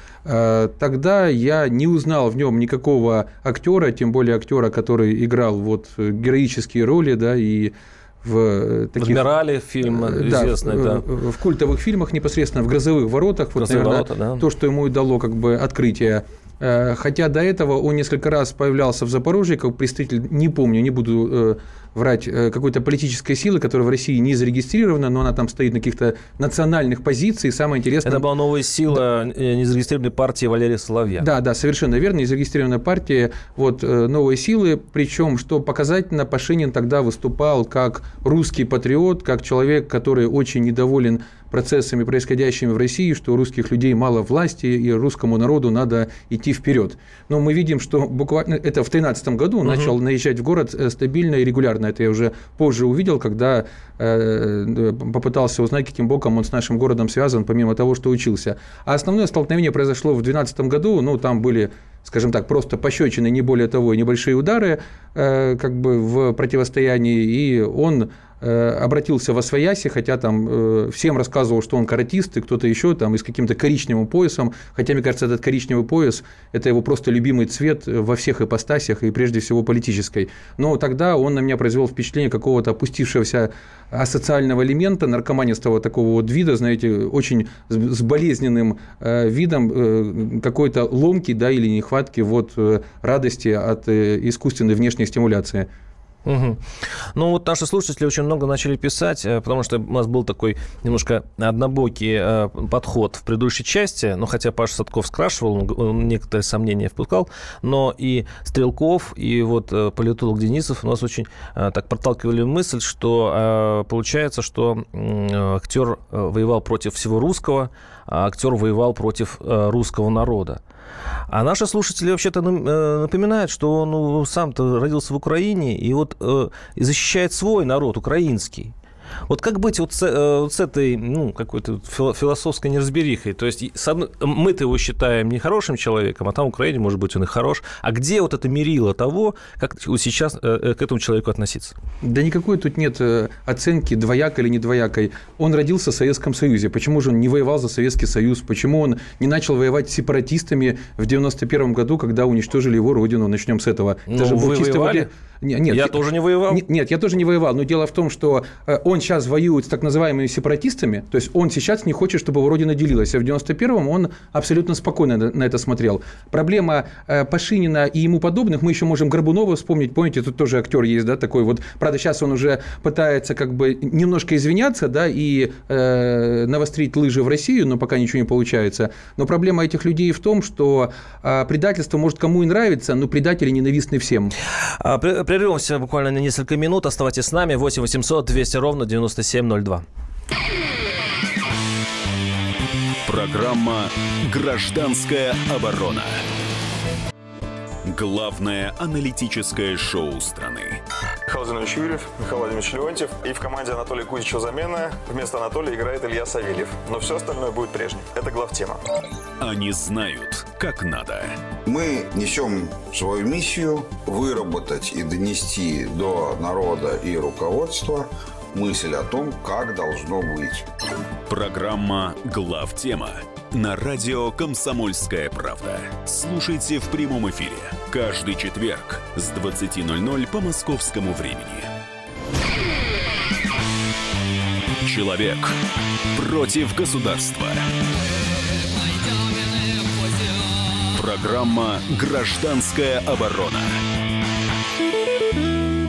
Э, тогда я не узнал в нем никакого актера, тем более актера, который играл вот героические роли, да, и в э, таких... Адмирале фильм э, да, известный, да. В, в культовых фильмах непосредственно в «Грозовых воротах». «Грозовые вот, наверное, ворота», да. То, что ему дало как бы открытие Э, хотя до этого он несколько раз появлялся в Запорожье как представитель, не помню, не буду врать, э, какой-то политической силы, которая в России не зарегистрирована, но она там стоит на каких-то национальных позициях. Самое интересное... Это была новая сила да. незарегистрированной партии Валерия Соловья. Да, да, совершенно верно. Незарегистрированная партия вот, новой силы. Причем, что показательно, Пашинин тогда выступал как русский патриот, как человек, который очень недоволен процессами, происходящими в России, что у русских людей мало власти, и русскому народу надо идти вперед. Но мы видим, что буквально это в 2013 году угу. начал наезжать в город э, стабильно и регулярно. Это я уже позже увидел, когда э, попытался узнать, каким боком он с нашим городом связан, помимо того, что учился. А основное столкновение произошло в 2012 году. Ну, там были скажем так, просто пощечины, не более того, и небольшие удары э, как бы в противостоянии, и он Э, обратился в Освояси, хотя там э, всем рассказывал, что он каратист, и кто-то еще там и с каким-то коричневым поясом, хотя, мне кажется, этот коричневый пояс – это его просто любимый цвет во всех ипостасях и прежде всего политической. Но тогда он на меня произвел впечатление какого-то опустившегося асоциального элемента, наркоманистого такого вот вида, знаете, очень с болезненным э, видом какой-то ломки да, или нехватки вот радости от искусственной внешней стимуляции. Угу. Ну вот наши слушатели очень много начали писать, э, потому что у нас был такой немножко однобокий э, подход в предыдущей части, ну хотя Паша Садков скрашивал, он некоторые сомнения впускал, но и Стрелков, и вот э, политолог Денисов у нас очень так проталкивали мысль, что получается, что актер воевал против всего русского, а актер воевал против русского народа. А наши слушатели вообще-то э, напоминают, что он ну, сам-то родился в Украине и вот э, защищает свой народ, украинский. Вот как быть вот с, э, вот с этой, ну, какой-то философской неразберихой? То есть мы-то его считаем нехорошим человеком, а там в Украине, может быть, он и хорош. А где вот это мерило того, как сейчас э, э, к этому человеку относиться? Да никакой тут нет оценки двоякой или не двоякой. Он родился в Советском Союзе. Почему же он не воевал за Советский Союз? Почему он не начал воевать с сепаратистами в 91 году, когда уничтожили его родину? Начнем с этого. Ну, это же был чисто воевали? Нет, нет, я, я тоже не воевал. Нет, я тоже не воевал. Но дело в том, что э, он сейчас воюет с так называемыми сепаратистами. То есть он сейчас не хочет, чтобы его родина делилась. А в 91-м он абсолютно спокойно на это смотрел. Проблема э, Пашинина и ему подобных, мы еще можем Горбунова вспомнить. Помните, тут тоже актер есть, да, такой вот. Правда, сейчас он уже пытается как бы немножко извиняться, да, и э, навострить лыжи в Россию, но пока ничего не получается. Но проблема этих людей в том, что э, предательство может кому и нравится, но предатели ненавистны всем. Прервемся буквально на несколько минут. Оставайтесь с нами. 8 800 200 ровно 9702. Программа «Гражданская оборона». Главное аналитическое шоу страны. Михаил Владимирович Юрьев, Михаил Владимирович Леонтьев. И в команде Анатолия Кузичева замена. Вместо Анатолия играет Илья Савельев. Но все остальное будет прежним. Это главтема. Они знают, как надо. Мы несем свою миссию выработать и донести до народа и руководства мысль о том, как должно быть. Программа «Главтема» на радио «Комсомольская правда». Слушайте в прямом эфире каждый четверг с 20.00 по московскому времени. Человек против государства. Программа «Гражданская оборона».